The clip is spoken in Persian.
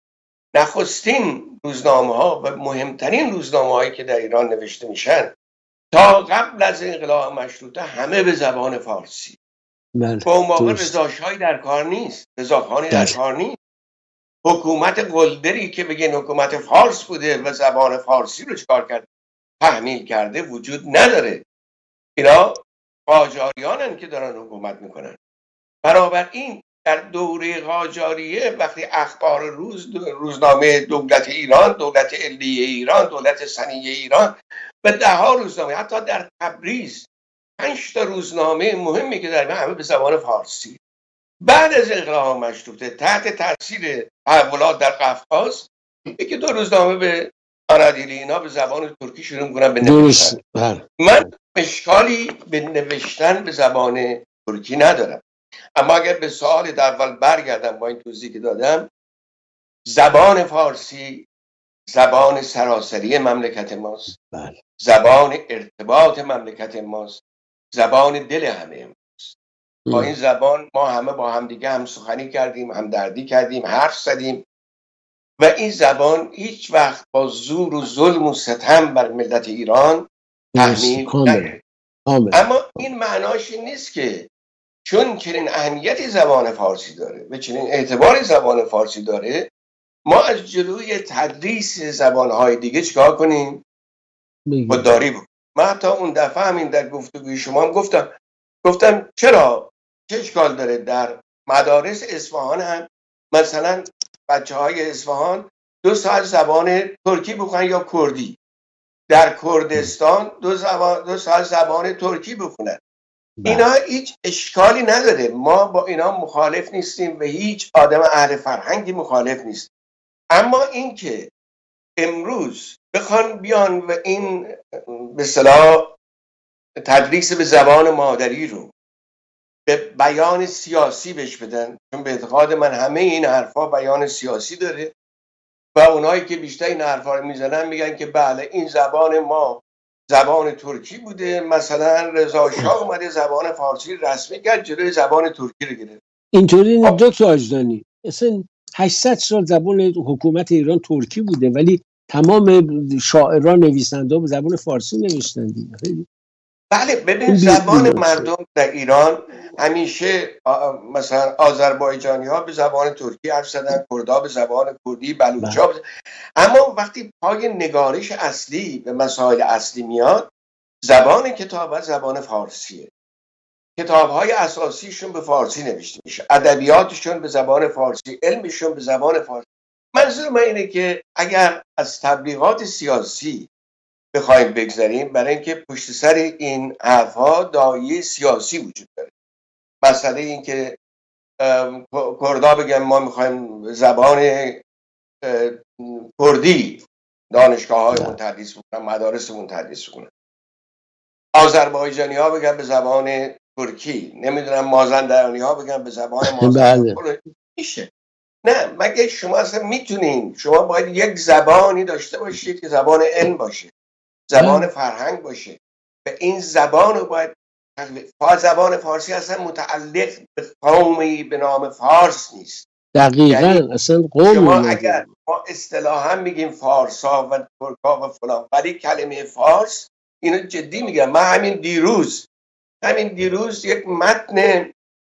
نخستین روزنامه ها و مهمترین روزنامه هایی که در ایران نوشته میشن تا قبل از انقلاب مشروطه همه به زبان فارسی. بله. با اون موقع. رضاشاهی در کار نیست. رضاخانی در. کار نیست. حکومت قلدری که بگین حکومت فارس بوده و زبان فارسی رو چکار کرد تحمیل کرده وجود نداره. اینا قاجاریانن که دارن حکومت می‌کنن. بنابراین در دوره قاجاریه وقتی اخبار روز روزنامه دولت ایران دولت علیه ایران دولت سنیه ایران و ده ها روزنامه حتی در تبریز پنج تا روزنامه مهمی که در همه به زبان فارسی. بعد از انقلاب مشروطه تحت تاثیر تحولات در قفقاز یکی دو روزنامه به آنادیلی اینا به زبان ترکی شروع می‌کنن به نوشتن. بله. من اشکالی به نوشتن به زبان ترکی ندارم. اما اگر به سوال اول برگردم با این توضیحی که دادم زبان فارسی زبان سراسری مملکت ماست. بله. زبان ارتباط مملکت ماست. زبان دل همه ماست. با این زبان ما همه با همدیگه هم سخنی کردیم هم دردی کردیم حرف زدیم. و این زبان هیچ وقت با زور و ظلم و ستم بر ملت ایران. تحمیل اما این معناش نیست که چون چنین اهمیتی زبان فارسی داره و چنین اعتباری زبان فارسی داره ما از جلوی تدریس زبانهای دیگه چیکار کنیم؟ بگید. خودداری بکنیم من حتی اون دفعه همین در گفتگوی شما هم گفتم. گفتم چرا؟ چه اشکال داره در مدارس اصفهان هم؟ مثلا بچه های اصفهان دو ساعت زبان ترکی بخونن یا کردی؟ در کردستان دو, زبان دو سال زبان ترکی بخونن. اینا هیچ اشکالی نداره. ما با اینا مخالف نیستیم و هیچ آدم اهل فرهنگی مخالف نیست. اما اینکه امروز بخوان بیان و این به صلاح تدریس به زبان مادری رو به بیان سیاسی بهش بدن چون به اعتقاد من همه این حرفا بیان سیاسی داره. و اونایی که بیشتر این حرفا رو می‌زنن میگن که بله این زبان ما زبان ترکی بوده. مثلا رضا شاه اومده زبان فارسی رسمی کرد جلوی زبان ترکی رو گرفت. اینطوری خب. نیست دکتر آجدانی. اصلا 800 سال زبان حکومت ایران ترکی بوده ولی تمام شاعران نویسنده به زبان فارسی نوشتن بله ببین زبان مردم در ایران همیشه مثلا آذربایجانی ها به زبان ترکی حرف زدن کردها به زبان کردی بلوچ به- اما وقتی پای نگارش اصلی به مسائل اصلی میاد زبان کتابت زبان فارسیه. کتاب های اساسیشون به فارسی نوشته میشه. ادبیاتشون به زبان فارسی علمشون به زبان فارسی. منظور من اینه که اگر از تبلیغات سیاسی بخوایم بگذاریم برای اینکه پشت سر این حرفها دایه سیاسی وجود داره. مسئله اینکه کردا بگن ما می‌خوایم زبان کردی دانشگاه های تدریس بکنن مدارسمون تدریس بکنن. آذربایجانی ها بگن به زبان ترکی نمی‌دونم مازندرانی ها بگن به زبان بله. مازندرانی میشه. نه مگه شما اصلا می‌تونین شما باید یک زبانی داشته باشید که زبان علم باشه. زبان فرهنگ باشه. و این زبان رو باید زبان فارسی اصلا متعلق به قومی به نام فارس نیست. دقیقا یعنی اصلا قوم شما. اگر ما اصطلاحا میگیم فارسا و ترکا و فلان ولی کلمه فارس اینو جدی میگم. من همین دیروز همین دیروز یک متن